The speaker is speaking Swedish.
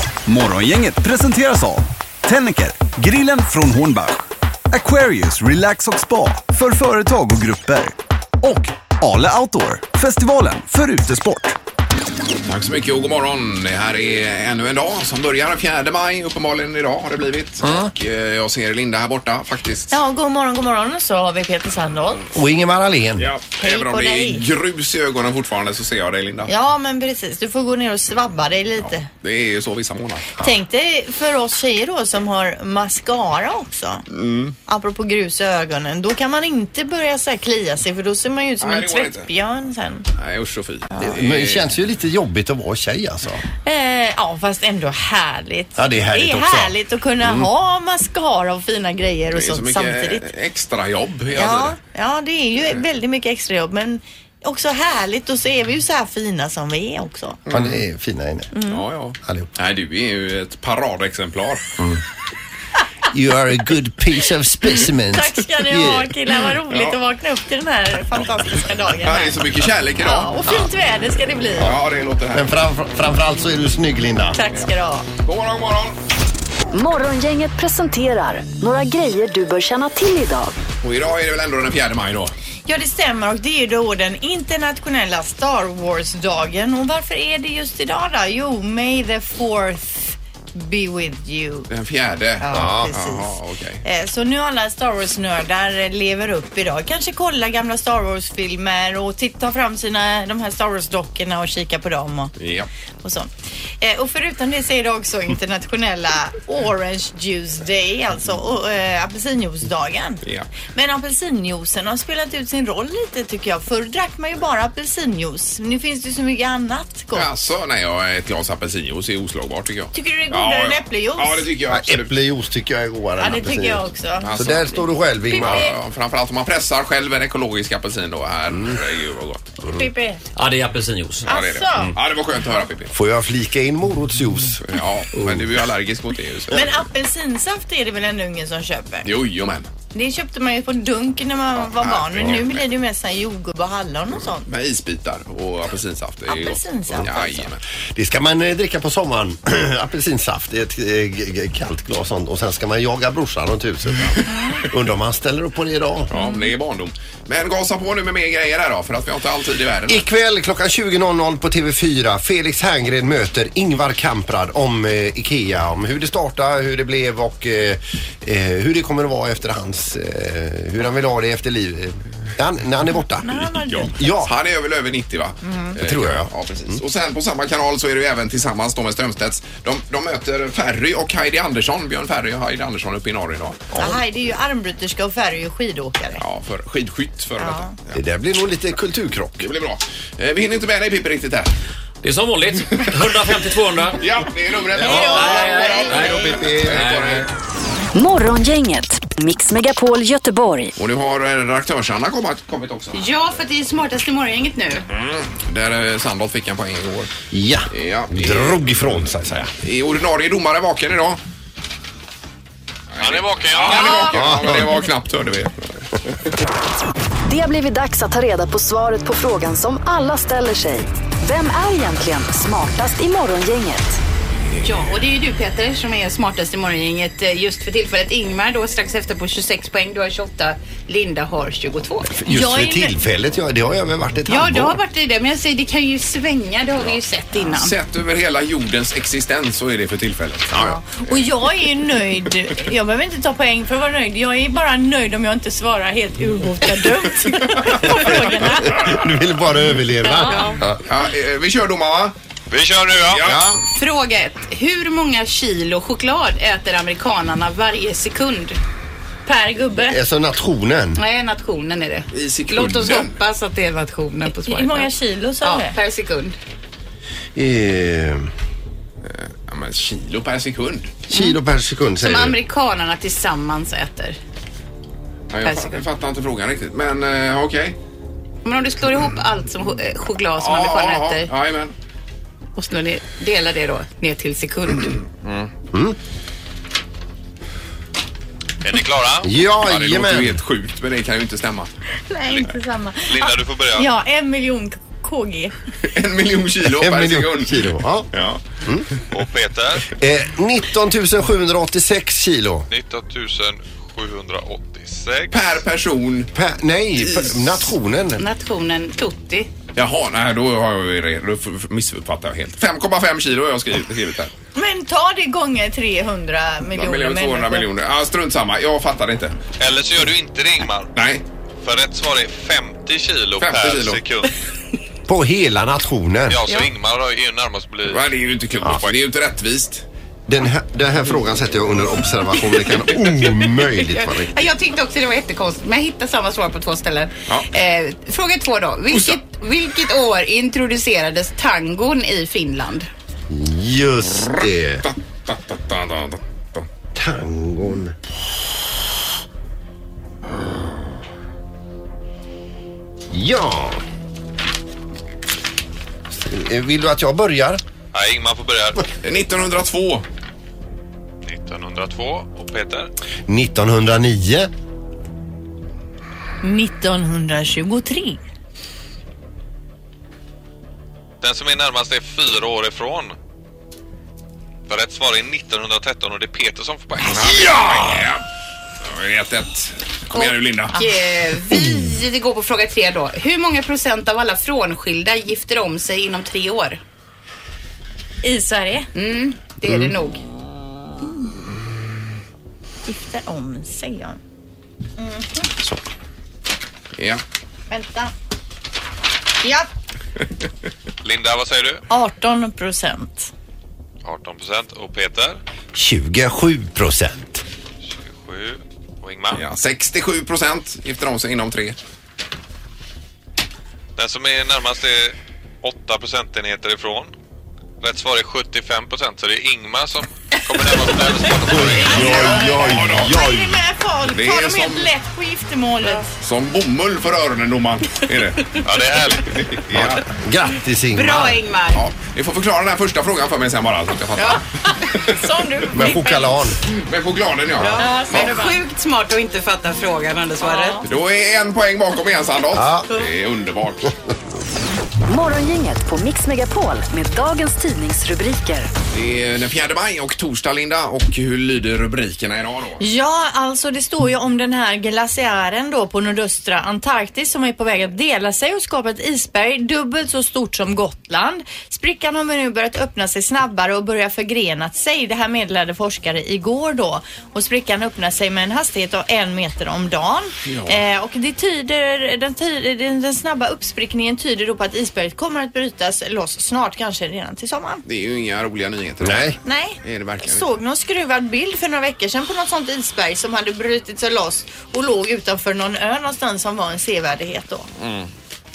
Morgongänget presenteras av Tennecker, grillen från Hornbach Aquarius Relax och Spa för företag och grupper och Ale Outdoor, festivalen för utesport. Tack så mycket och god morgon. Det här är ännu en dag som börjar 4 maj. Uppenbarligen idag har det blivit. Och eh, jag ser Linda här borta faktiskt. Ja, god morgon, god morgon. Så har vi Peter Sandholm. Och Ingemar Ahlén. Ja, Hej Även om på det är dig. grus i ögonen fortfarande så ser jag dig Linda. Ja, men precis. Du får gå ner och svabba dig lite. Det är ju så vissa månader. Tänk dig för oss tjejer då som har mascara också. Apropå grus i ögonen. Då kan man inte börja så här klia sig för då ser man ju ut som Nej, en det går inte. tvättbjörn sen. Nej usch och fy. Men det känns ju lite jobbigt att vara tjej alltså. Eh, ja, fast ändå härligt. Ja, det är härligt det är också. härligt att kunna ha mascara och fina grejer Det är och så sånt mycket eh, samtidigt. extra jobb hela Ja, tiden. ja, det är ju väldigt mycket extrajobb men också härligt och så är vi ju så här fina som vi är också. Men det Mm. är fina inne. mm. Ja, ja. Allihop. Nej, du är ju ett paradexemplar. Mm. You are a good piece of specimen. Tack ska ni ha killar, vad roligt att vakna upp till den här fantastiska dagen. Ja, Här. det är så mycket kärlek Ja, idag. och fint väder ska det bli. Ja, det låter här. Men framför, framförallt så är du snygg Linda. Tack ska du ha. God morgon, god morgon. Morgongänget presenterar några grejer du bör känna till idag. Och idag är det väl ändå den 4 maj då? Ja, det stämmer och det är ju då den internationella Star Wars-dagen. Och varför är det just idag då? Jo, May the fourth be with you. Den fjärde? Ja, precis. Jaha, okej. Eh, Så nu alla Star Wars-nördar eh, lever upp idag. Kanske kolla gamla Star Wars-filmer och titta fram sina, de här Star Wars-dockorna och kika på dem. Och. Ja. och sånt. Eh, och förutom det så är det också internationella Orange Juice Day, alltså och, eh, apelsinjuicedagen. Ja. Men apelsinjuicen har spelat ut sin roll lite tycker jag. Förr drack man ju bara apelsinjuice. Nu finns det ju så mycket annat gott. Alltså, nej, jag, ett glas apelsinjuice är oslagbart tycker jag. Tycker du det är godare ja, än ja. äppeljuice? Ja, det tycker jag absolut. Äpplejuice tycker jag är godare Ja, än det tycker jag apelsinjuice. också. Så där står du själv Ingmar. Ja, framförallt om man pressar själv en ekologisk apelsin då. Herregud vad gott. Pippi. Ja, det är apelsinjuice. Ja, det, är det. Asså. Mm. ja, det var skönt att höra Pippi. Får jag flika in morotsjuice? Ja, men du är ju allergisk mot det ju. så- Men apelsinsaft är det väl ändå ingen som köper? Jo, jo, men. Det köpte man ju på dunk när man var barn. Men nu blir det ju mest så här jordgubb och hallon och sånt. Med isbitar och apelsinsaft. Det är ju gott. Apelsinsaft alltså. Jajamän. Det ska man eh, dricka på sommaren. Apelsinsaft i ett eh, g- g- kallt glas sånt. och sen ska man jaga brorsan runt huset. Mm. Undrar om han ställer upp på det idag. Ja, men det är barndom. Men gasa på nu med mer grejer här då, för att vi har inte all tid i världen. Ikväll klockan 20.00 på TV4. Felix Herngren möter Ingvar Kamprad om eh, IKEA. Om hur det startade, hur det blev och eh, eh, hur det kommer att vara efter hans... Eh, hur han vill ha det efter liv. När han, när han är borta. Ja. Ja. Han är väl över 90 va? Det tror jag, ja. ja precis. Och sen på samma kanal så är det ju även tillsammans då med Strömstedts. De, de möter Ferry och Heidi Andersson, Björn Ferry och Heidi Andersson uppe i norr idag. Ja. Heidi är ju armbryterska och Ferry är ju skidåkare. Ja, för skidskytt för detta. Det där blir nog lite kulturkrock. Det blir bra. Eh, Vi hinner inte med dig Pippi riktigt här. Det är som vanligt. 150-200. Ja, det är numret. Nej då, Pippi. Nej, nej. Morgongänget, Mix Megapol Göteborg. Och nu har eh, redaktörs-Anna kommit- kommit också. Ja, för att det är smartaste morgongänget nu. Mm. Där eh, Sandholt fick en poäng igår. Ja. Ja. Drog ifrån sig, säger jag. Är ordinarie domare vaken idag? Han är vaken, ja. Han är vaken. Ja, men det var knappt hörde vi. Det har blivit dags att ta reda på svaret på frågan som alla ställer sig. Vem är egentligen smartast i morgongänget? Ja, och det är ju du Peter som är smartast i morgongänget eh, just för tillfället. Ingmar då strax efter på 26 poäng, du har 28. Linda har 22. Just Jag för är med- tillfället, ja, det har jag väl varit ett Ja, halvår. du har varit i det, men jag säger det kan ju svänga, det har vi ju sett innan. Sett över hela jordens existens så är det för tillfället. Ja, Och jag är nöjd. Jag behöver inte ta poäng för att vara nöjd. Jag är bara nöjd om jag inte svarar helt urbota dumt på frågorna. Du vill bara överleva. ja. eh, vi kör domaren va? Vi kör nu, ja. Fråga 1. Hur många kilo choklad äter amerikanarna varje sekund? Per gubbe? Alltså nationen. Nej, nationen är det. I sekunden. Låt oss hoppas att det är nationen på svaret. Hur många kilo sa Ja, du? per sekund. Eh, Ja, men kilo per sekund. kilo per sekund, Som säger du. amerikanarna tillsammans äter. Ja, Per jag, fatt, sekund. jag fattar inte frågan riktigt. Men eh, okej. Men om du slår ihop allt som cho- eh, choklad som Ja, amerikaner ja, ja, äter jajamän. och slår ner, delar det då ner till sekund. Är ni klara? Ja, Ja, det låter ju jajamän. helt sjukt men det kan ju inte stämma. Nej, inte samma. Linda, du får börja. Ja, en miljon k- KG. En miljon kilo En per miljon sekund. kilo, ja. ja. Och Peter? Eh, 19 786 kilo. 19 786. Per person. Per, nej, per, nationen. Nationen Tutti. Jaha, nej då har jag ju det. Då f- f- missuppfattar jag helt. 5,5 kilo har jag skrivit, skrivit här. Men ta det gånger 300 miljoner Miljon, 200 människor. miljoner. Ah, strunt samma, jag fattar inte. Eller så gör du inte det Ingmar. Nej, För rätt svar är 50 kilo 50 per kilo. sekund. På hela nationen. Ja, så Ingmar har ju närmast blivit... Va, det är ju inte klokt. Det är ju inte rättvist. Den, här, den här frågan sätter jag under observation. Det kan omöjligt vara riktigt. Ja, Jag tyckte också det var jättekonstigt, men jag hittade samma svar på två ställen. Ja. Eh, fråga två då. Vilket, vilket år introducerades tangon i Finland? Just det. Da, da, da, da, da, da, da. Tangon. Ja. Eh, Vill du att jag börjar? Nej, Ingmar får börja. 1902. 1902. Och Peter? 1909. 1923. Den som är närmast är fyra år ifrån. För rätt svar är 1913 och det är Peter som får poäng. Ja! Ja, det är 1-1. Kom igen nu Linda. Och, eh, vi går på fråga tre då. Hur många procent av alla frånskilda gifter om sig inom tre år? Mm, I Sverige. Det är det nog. Gifter om sig, ja. Ja. Vänta. Ja, Linda, vad säger du? 18 procent. 18 procent. Och Peter? 27 procent. 27. Och Ingmar? ja. 67 procent gifter om sig inom tre. Den som är närmast är 8 procentenheter ifrån. Rätt svar är 75 procent, så det är Ingmar som kommer närmast. närmast Oj, oj, Vad är det med folk? Det är Tar de som- helt lätt på giftermålet? Som bomull för öronen domaren. Är det? Ja, det är härligt. Ja. Grattis Ingmar. Bra Ingmar. ja. Ni får förklara den här första frågan för mig sen bara så att jag fattar. Som du Med chokladan. Med chokladen ja. Ja, ser du bara. Sjukt smart att inte fatta frågan Anders var det. Då är en poäng bakom igen Sandholt. Ja. Det är underbart. Morgongänget på Mix Megapol med dagens tidningsrubriker. Det är den 4 maj och torsdag Linda och hur lyder rubrikerna idag då? Ja, alltså det står ju om den här glaciären då på nordöstra Antarktis som är på väg att dela sig och skapa ett isberg dubbelt så stort som Gotland. Sprickan har nu börjat öppna sig snabbare och börjar förgrenat sig. Det här meddelade forskare igår då. Och sprickan öppnar sig med en hastighet av en meter om dagen. Eh, och det tyder, den, ty- den, den snabba uppsprickningen tyder då på att isberget kommer att brytas loss snart, kanske redan till sommaren. Det är ju inga roliga nyheter. Nej. Nej. Det är det verkligen. Såg någon skruvad bild för några veckor sedan på något sånt isberg som hade brutit sig loss och låg utanför någon ö någonstans som var en sevärdhet då. Mm.